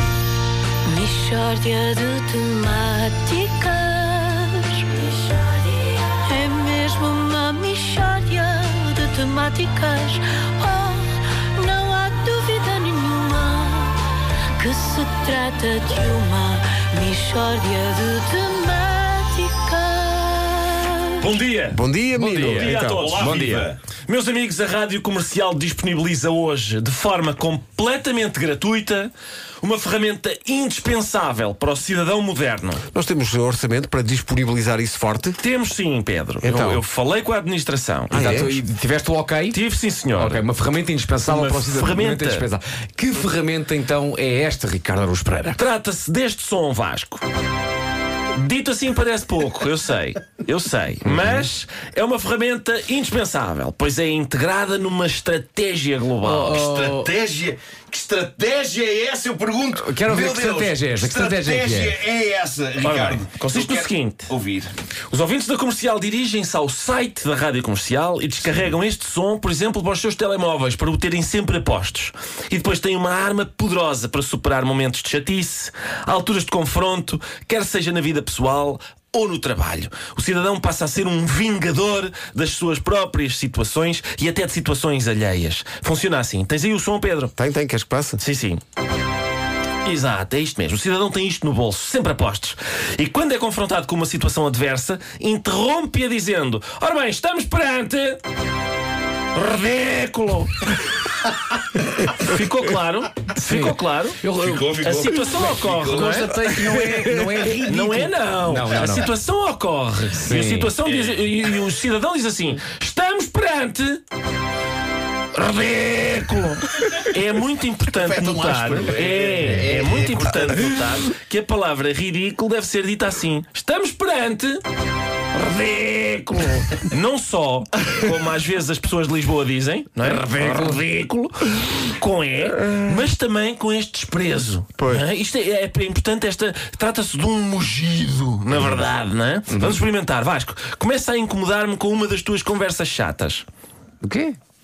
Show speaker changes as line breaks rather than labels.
Mishória de temáticas É mesmo uma mishória de temáticas Oh, não há dúvida nenhuma Que se trata de uma mishória de temáticas
Bom dia!
Bom dia, menino.
Bom dia a
Então,
todos!
bom
Viva.
dia.
Meus amigos, a Rádio Comercial disponibiliza hoje, de forma completamente gratuita, uma ferramenta indispensável para o cidadão moderno.
Nós temos orçamento para disponibilizar isso forte.
Temos sim, Pedro.
Então?
Eu, eu falei com a administração.
Ah,
Exato,
é?
e tiveste o ok?
Tive sim, senhor.
Ok, uma ferramenta indispensável
Uma
para o cidadão.
ferramenta.
indispensável. Que ferramenta então é esta, Ricardo Aruz Pereira?
Trata-se deste som Vasco. Dito assim parece pouco, eu sei, eu sei,
Uhum.
mas é uma ferramenta indispensável, pois é integrada numa estratégia global.
Oh.
Estratégia? Que estratégia é essa? Eu pergunto.
Quero ouvir
Meu
que
Deus,
estratégia é esta, que estratégia é que é?
estratégia é essa,
Ora
Ricardo?
bem, consiste
Eu
no
quero
seguinte.
Ouvir.
Os ouvintes da comercial dirigem-se ao site da rádio comercial e descarregam este som, por exemplo, para os seus telemóveis, para o terem sempre a postos. E depois têm uma arma poderosa para superar momentos de chatice, alturas de confronto, quer seja na vida pessoal ou no trabalho. O cidadão passa a ser um vingador das suas próprias situações e até de situações alheias. Funciona assim. Tens aí o som, Pedro?
Tem, tem, queres que passe?
Sim, sim. Exato, é isto mesmo. O cidadão tem isto no bolso, sempre apostos. E quando é confrontado com uma situação adversa, interrompe-a dizendo: Ora bem, estamos perante. Ridículo! Ficou claro? Ficou claro?
Ficou, ficou.
A situação ocorre, não é?
Constatei que não é, não é ridículo.
Não é, não.
Não, não,
a
não. É.
situação ocorre. E, a situação diz- e- e o cidadão diz assim: estamos perante. Ridículo! É muito importante
Afeta um
notar.
áspero.
É, é muito importante notar que a palavra ridículo deve ser dita assim. Estamos perante. Ridículo! Não só, como às vezes as pessoas de Lisboa dizem, não é? Ridículo, com E, mas também com este desprezo.
Pois.
não é? Isto é, é importante, esta. Trata-se de um mugido, na verdade, não é? Vamos experimentar, Vasco. Começa a incomodar-me com uma das tuas conversas chatas.
O quê?